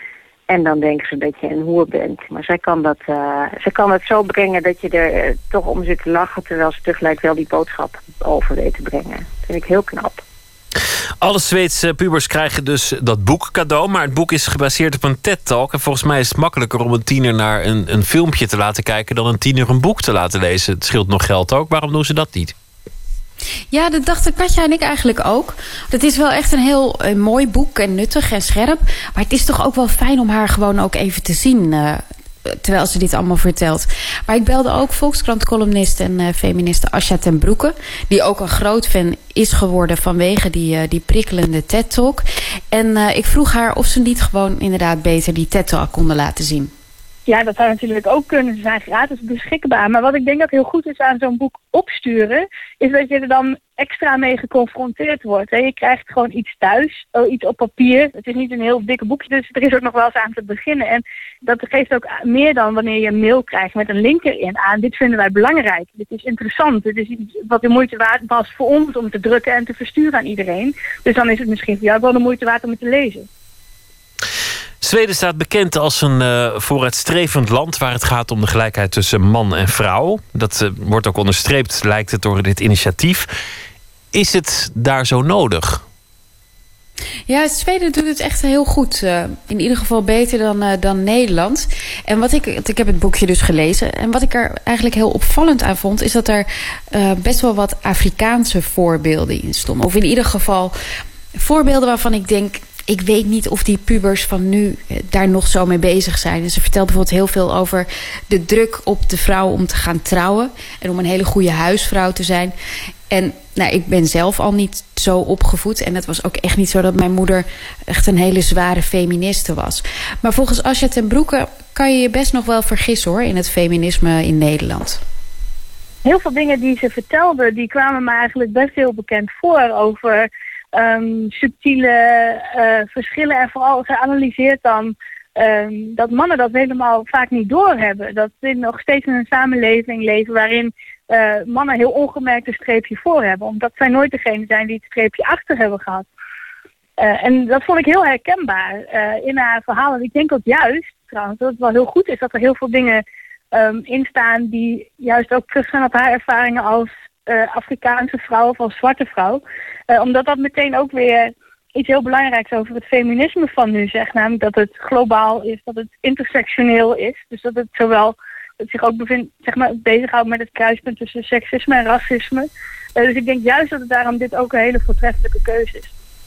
En dan denken ze dat je een hoer bent. Maar zij kan dat, uh, zij kan het zo brengen dat je er uh, toch om zit te lachen... terwijl ze tegelijk wel die boodschap over weet te brengen. Dat vind ik heel knap. Alle Zweedse pubers krijgen dus dat boek cadeau. Maar het boek is gebaseerd op een TED-talk. En volgens mij is het makkelijker om een tiener naar een, een filmpje te laten kijken... dan een tiener een boek te laten lezen. Het scheelt nog geld ook. Waarom doen ze dat niet? Ja, dat dachten Katja en ik eigenlijk ook. Het is wel echt een heel uh, mooi boek en nuttig en scherp. Maar het is toch ook wel fijn om haar gewoon ook even te zien... Uh, terwijl ze dit allemaal vertelt. Maar ik belde ook Volkskrant-columnist en uh, feministe Asja ten Broeke... die ook een groot fan is geworden vanwege die, die prikkelende TED-talk. En ik vroeg haar of ze niet gewoon inderdaad beter die TED-talk konden laten zien. Ja, dat zou natuurlijk ook kunnen. Ze zijn gratis beschikbaar. Maar wat ik denk dat heel goed is aan zo'n boek opsturen... is dat je er dan extra mee geconfronteerd wordt. Je krijgt gewoon iets thuis, iets op papier. Het is niet een heel dikke boekje, dus er is ook nog wel eens aan te beginnen. En dat geeft ook meer dan wanneer je een mail krijgt met een link erin aan. Dit vinden wij belangrijk. Dit is interessant. Dit is iets wat de moeite waard was voor ons om te drukken en te versturen aan iedereen. Dus dan is het misschien voor jou wel de moeite waard om het te lezen. Zweden staat bekend als een uh, vooruitstrevend land waar het gaat om de gelijkheid tussen man en vrouw. Dat uh, wordt ook onderstreept, lijkt het, door dit initiatief. Is het daar zo nodig? Ja, Zweden doet het echt heel goed. Uh, in ieder geval beter dan, dan Nederland. En wat ik, ik heb het boekje dus gelezen. En wat ik er eigenlijk heel opvallend aan vond, is dat er best wel wat Afrikaanse voorbeelden in stonden. Of in ieder geval voorbeelden waarvan ik denk, ik weet niet of die pubers van nu eh, daar nog zo mee bezig zijn. Ze vertelt bijvoorbeeld heel veel over de druk op de vrouw om te gaan trouwen. En om een hele goede huisvrouw te zijn. En nou, ik ben zelf al niet zo opgevoed. En het was ook echt niet zo dat mijn moeder echt een hele zware feministe was. Maar volgens Asja ten Broeke kan je je best nog wel vergissen hoor... in het feminisme in Nederland. Heel veel dingen die ze vertelde, die kwamen me eigenlijk best heel bekend voor over um, subtiele uh, verschillen. En vooral geanalyseerd dan um, dat mannen dat helemaal vaak niet doorhebben. Dat we nog steeds in een samenleving leven waarin uh, mannen heel ongemerkt een streepje voor hebben. Omdat zij nooit degene zijn die het streepje achter hebben gehad. Uh, en dat vond ik heel herkenbaar in haar verhalen. Ik denk ook juist, trouwens, dat het wel heel goed is dat er heel veel dingen um, in staan die juist ook teruggaan op haar ervaringen als uh, Afrikaanse vrouw of als zwarte vrouw. Uh, omdat dat meteen ook weer iets heel belangrijks over het feminisme van nu zegt. Namelijk dat het globaal is, dat het intersectioneel is. Dus dat het zowel zich ook bevindt, zeg maar, bezighoudt met het kruispunt tussen seksisme en racisme. Uh, dus ik denk juist dat het daarom dit ook een hele voortreffelijke keuze is.